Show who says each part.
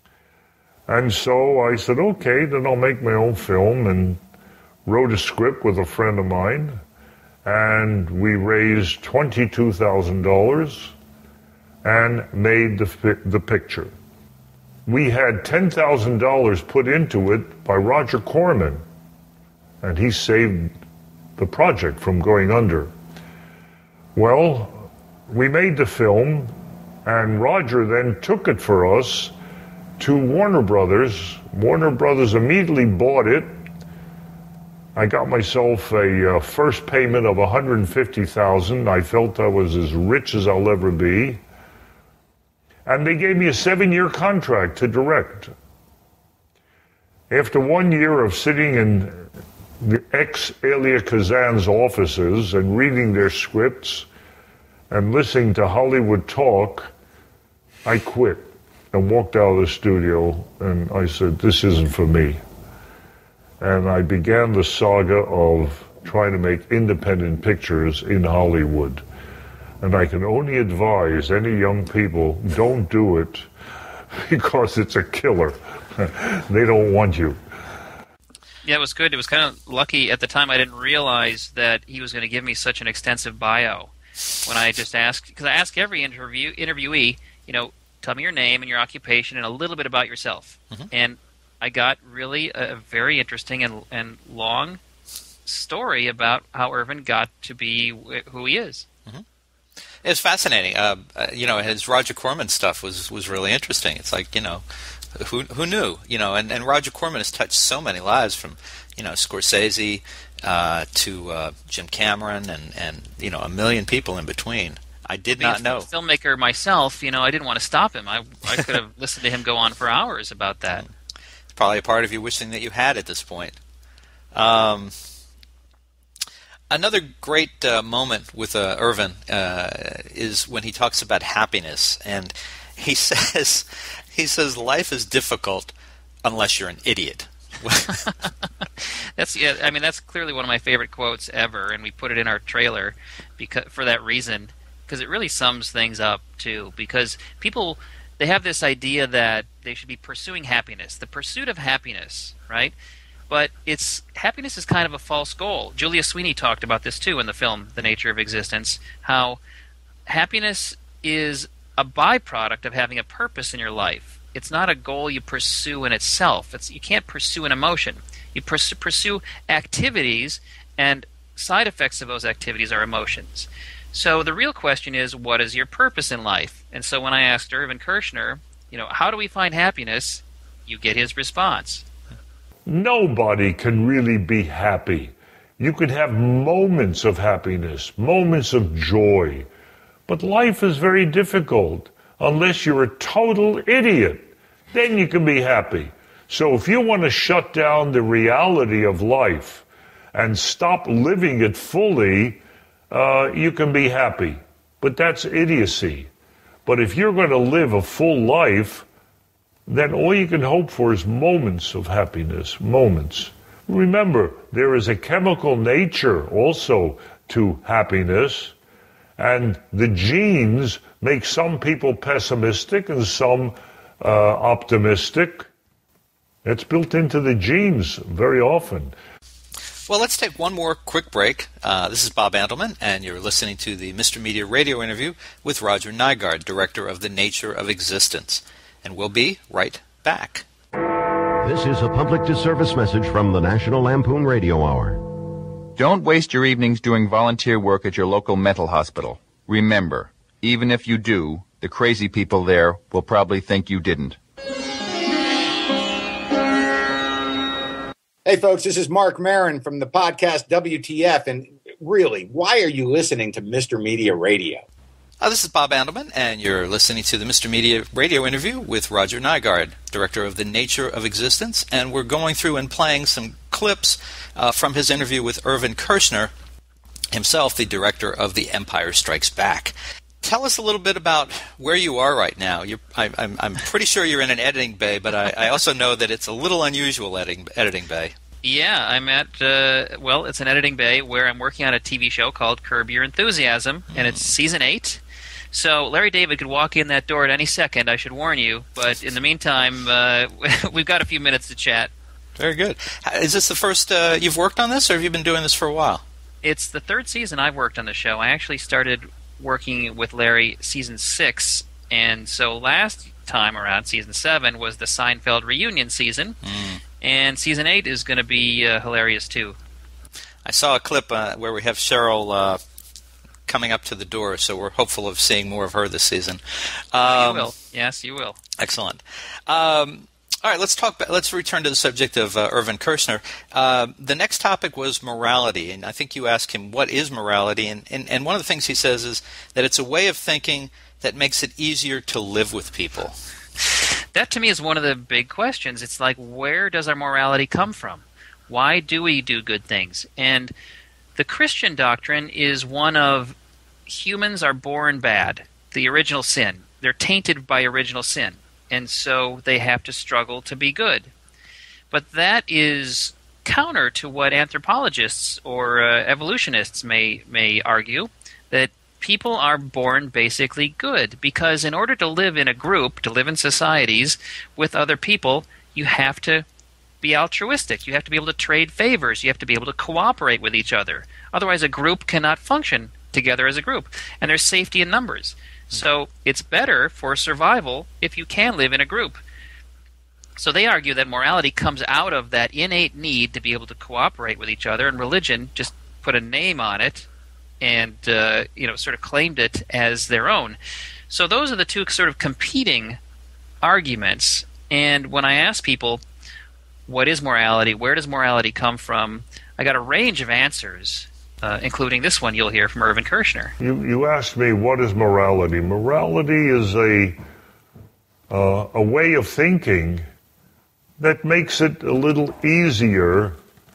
Speaker 1: And so I said, "Okay, then I'll make my own film," and wrote a script with a friend of mine, and we raised twenty-two thousand dollars and made the the picture. We had ten thousand dollars put into it by Roger Corman and he saved the project from going under. Well, we made the film, and Roger then took it for us to Warner Brothers. Warner Brothers immediately bought it. I got myself a uh, first payment of 150,000. I felt I was as rich as I'll ever be. And they gave me a 7-year contract to direct. After 1 year of sitting in the ex Elia Kazan's offices and reading their scripts and listening to Hollywood talk, I quit and walked out of the studio and I said, This isn't for me. And I began the saga of trying to make independent pictures in Hollywood. And I can only advise any young people don't do it because it's a killer. they don't want you.
Speaker 2: Yeah, it was good. It was kind of lucky at the time. I didn't realize that he was going to give me such an extensive bio. When I just asked, because I ask every interview interviewee, you know, tell me your name and your occupation and a little bit about yourself. Mm-hmm. And I got really a, very interesting and and long story about how Irvin got to be who he is.
Speaker 3: Mm-hmm. It's fascinating. Uh, uh, you know, his Roger Corman stuff was was really interesting. It's like you know, who who knew? You know, and, and Roger Corman has touched so many lives from you know Scorsese uh, to uh, Jim Cameron and and you know a million people in between. I did
Speaker 2: Being
Speaker 3: not know.
Speaker 2: filmmaker myself, you know, I didn't want to stop him. I I could have listened to him go on for hours about that.
Speaker 3: It's probably a part of you wishing that you had at this point. Um, another great uh, moment with uh, Irvin uh, is when he talks about happiness, and he says he says life is difficult unless you're an idiot.
Speaker 2: that's yeah. I mean, that's clearly one of my favorite quotes ever, and we put it in our trailer because for that reason, because it really sums things up too. Because people they have this idea that they should be pursuing happiness, the pursuit of happiness, right? But it's happiness is kind of a false goal. Julia Sweeney talked about this too in the film The Nature of Existence. How happiness is a byproduct of having a purpose in your life. It's not a goal you pursue in itself. It's you can't pursue an emotion. You pursue, pursue activities, and side effects of those activities are emotions. So the real question is, what is your purpose in life? And so when I asked Irvin Kershner, you know, how do we find happiness? You get his response.
Speaker 1: Nobody can really be happy. You could have moments of happiness, moments of joy, but life is very difficult unless you're a total idiot. Then you can be happy. So if you want to shut down the reality of life and stop living it fully, uh, you can be happy. But that's idiocy. But if you're going to live a full life, then all you can hope for is moments of happiness, moments. Remember, there is a chemical nature also to happiness. And the genes make some people pessimistic and some uh, optimistic. It's built into the genes very often.
Speaker 3: Well, let's take one more quick break. Uh, this is Bob Andelman, and you're listening to the Mr. Media radio interview with Roger Nygard, director of The Nature of Existence. And we'll be right back.
Speaker 4: This is a public disservice message from the National Lampoon Radio Hour.
Speaker 5: Don't waste your evenings doing volunteer work at your local mental hospital. Remember, even if you do, the crazy people there will probably think you didn't.
Speaker 6: Hey, folks, this is Marc Maron from the podcast WTF. And really, why are you listening to Mr. Media Radio?
Speaker 3: Uh, this is Bob Andelman, and you're listening to the Mr. Media radio interview with Roger Nygard, director of The Nature of Existence. And we're going through and playing some clips uh, from his interview with Irvin Kershner, himself the director of The Empire Strikes Back. Tell us a little bit about where you are right now. I, am pretty sure you're in an editing bay, but I, I, also know that it's a little unusual editing, editing bay.
Speaker 2: Yeah, I'm at uh, well, it's an editing bay where I'm working on a TV show called Curb Your Enthusiasm, and it's season eight. So Larry David could walk in that door at any second. I should warn you. But in the meantime, uh, we've got a few minutes to chat.
Speaker 3: Very good. Is this the first uh, you've worked on this, or have you been doing this for a while?
Speaker 2: It's the third season I've worked on the show. I actually started working with Larry season six, and so last time around, season seven was the Seinfeld reunion season,
Speaker 3: Mm.
Speaker 2: and season eight is going to be uh, hilarious too.
Speaker 3: I saw a clip uh, where we have Cheryl uh, coming up to the door, so we're hopeful of seeing more of her this season. Um,
Speaker 2: you will, yes, you will.
Speaker 3: Excellent. Um, all right, let's talk. Let's return to the subject of uh, Irvin Kershner. Uh, the next topic was morality, and I think you asked him what is morality, and, and and one of the things he says is that it's a way of thinking that makes it easier to live with people.
Speaker 2: That to me is one of the big questions. It's like, where does our morality come from? Why do we do good things? And the Christian doctrine is one of humans are born bad, the original sin. They're tainted by original sin, and so they have to struggle to be good. But that is counter to what anthropologists or uh, evolutionists may may argue that people are born basically good because in order to live in a group, to live in societies with other people, you have to be altruistic. You have to be able to trade favors. You have to be able to cooperate with each other. Otherwise, a group cannot function together as a group. And there's safety in numbers. So it's better for survival if you can live in a group. So they argue that morality comes out of that innate need to be able to cooperate with each other, and religion just put a name on it and uh, you know sort of claimed it as their own. So those are the two sort of competing arguments. And when I ask people, what is morality? Where does morality come from? I got a range of answers, uh, including this one you'll hear from Irvin Kershner.
Speaker 1: You, you asked me what is morality. Morality is a uh, a way of thinking that makes it a little easier